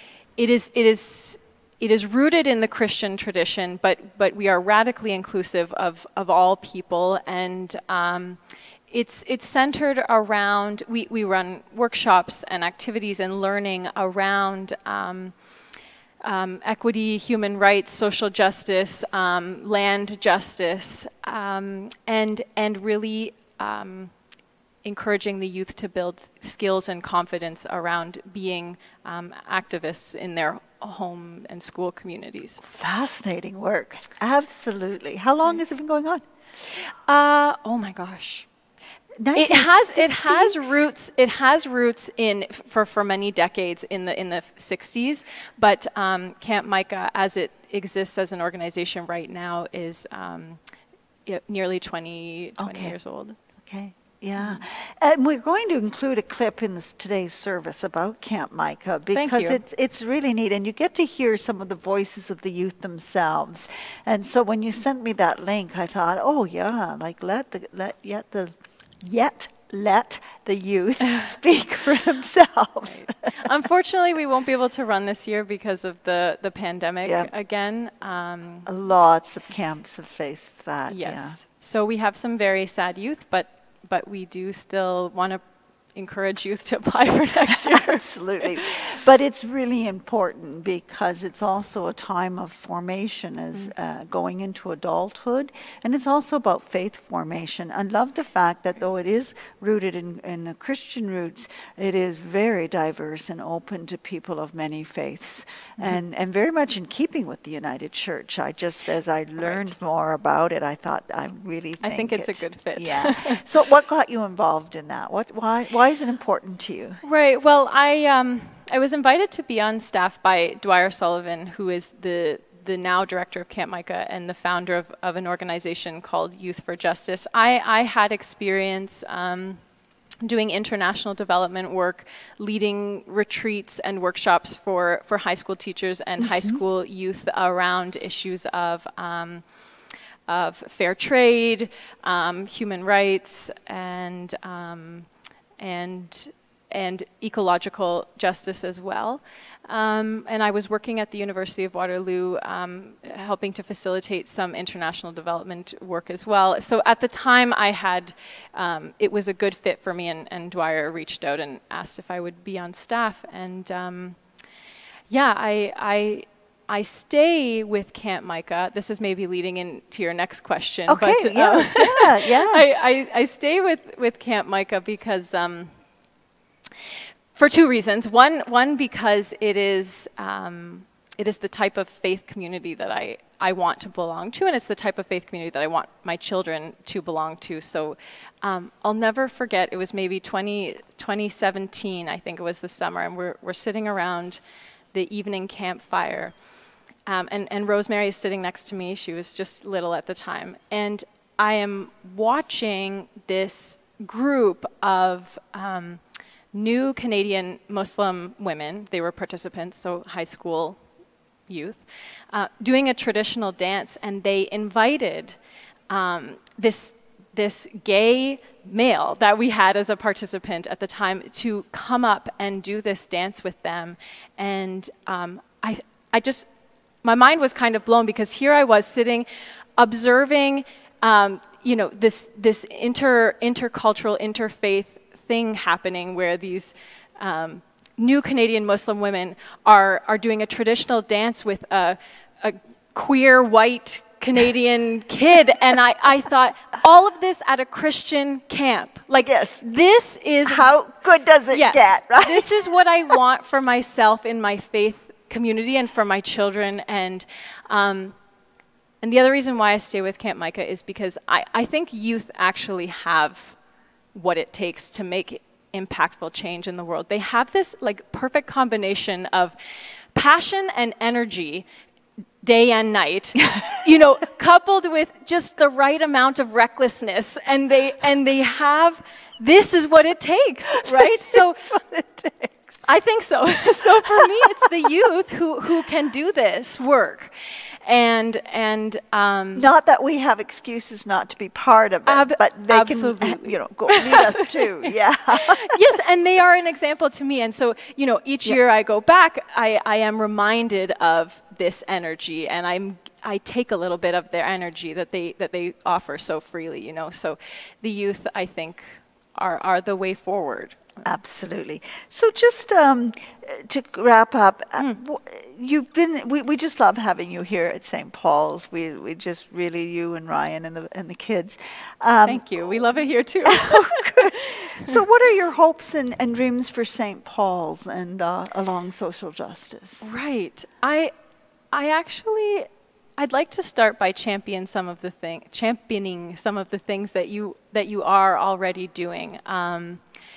it, is, it, is, it is rooted in the Christian tradition, but, but we are radically inclusive of, of all people. And um, it's, it's centered around, we, we run workshops and activities and learning around. Um, um, equity, human rights, social justice, um, land justice, um, and and really um, encouraging the youth to build skills and confidence around being um, activists in their home and school communities. Fascinating work. Absolutely. How long has it been going on? Uh, oh my gosh. It has it has roots it has roots in for for many decades in the in the 60s, but um, Camp Micah as it exists as an organization right now is um, nearly 20, 20 Okay. years old. Okay. Yeah. And we're going to include a clip in this, today's service about Camp Micah because it's it's really neat and you get to hear some of the voices of the youth themselves. And so when you sent me that link, I thought, "Oh yeah, like let the let yet the yet let the youth speak for themselves." Unfortunately, we won't be able to run this year because of the the pandemic Yeah. again. Um, Lots of camps have faced that. yes, so we have some very sad youth, but but we do still want to encourage youth to apply for next year. Absolutely. But it's really important because it's also a time of formation as uh, going into adulthood. And it's also about faith formation. I love the fact that though it is rooted in, in the Christian roots, it is very diverse and open to people of many faiths and, and very much in keeping with the United Church. I just, as I learned more about it, I thought I really think I think it's a good fit. Yeah. so what got you involved in that? What, why, why is it important to you? Right. Well, I um, I was invited to be on staff by Dwyer Sullivan, who is the the now director of Camp Micah and the founder of, of an organization called Youth for Justice. I, I had experience um, doing international development work, leading retreats and workshops for, for high school teachers and high school youth around issues of um, of fair trade, um, human rights, and um, and and ecological justice as well. Um, and I was working at the University of Waterloo, um, helping to facilitate some international development work as well. So at the time, I had um, it was a good fit for me, and, and Dwyer reached out and asked if I would be on staff, and. Um, yeah, I, I, I stay with Camp Micah. This is maybe leading into your next question. Okay, but, yeah, uh, yeah, yeah. I, I, I stay with, with Camp Micah because, um, for two reasons. One, one because it is, um, it is the type of faith community that I, I want to belong to, and it's the type of faith community that I want my children to belong to. So um, I'll never forget, it was maybe 20, 2017, I think it was the summer, and we're, we're sitting around the evening campfire. Um, and, and Rosemary is sitting next to me. She was just little at the time. And I am watching this group of um, new Canadian Muslim women. They were participants, so high school youth, uh, doing a traditional dance, and they invited um, this this gay male that we had as a participant at the time to come up and do this dance with them, and um, I I just my mind was kind of blown because here I was sitting, observing. Um, you know this this inter intercultural interfaith thing happening where these um, new Canadian Muslim women are, are doing a traditional dance with a, a queer white Canadian kid. And I, I thought, all of this at a Christian camp. Like, Yes. this is How good does it yes, get, right? This is what I want for myself in my faith community and for my children. And, um, and the other reason why I stay with Camp Micah is because I, I think youth actually have what it takes to make impactful change in the world. They have this like perfect combination of passion and energy day and night you know coupled with just the right amount of recklessness and they and they have this is what it takes right so I think so. so for me, it's the youth who, who can do this work, and and um, Not that we have excuses not to be part of it, but they absolutely. can, you know, go lead us too. Yeah. yes, and they are an example to me. And so, you know, each year I go back, I, I am reminded of this energy, and I'm I take a little bit of their energy that they that they offer so freely. You know, so the youth, I think, are are the way forward. Absolutely. So just um, to wrap up, Hmm. you've been. We, we just love having you here at St. Paul's. We we just really you and Ryan and the and the kids. Um, Thank you. We love it here too. so, what are your hopes and, and dreams for St. Paul's and uh, along social justice? Right. I I actually I'd like to start by champion some of the thing championing some of the things that you that you are already doing. Um,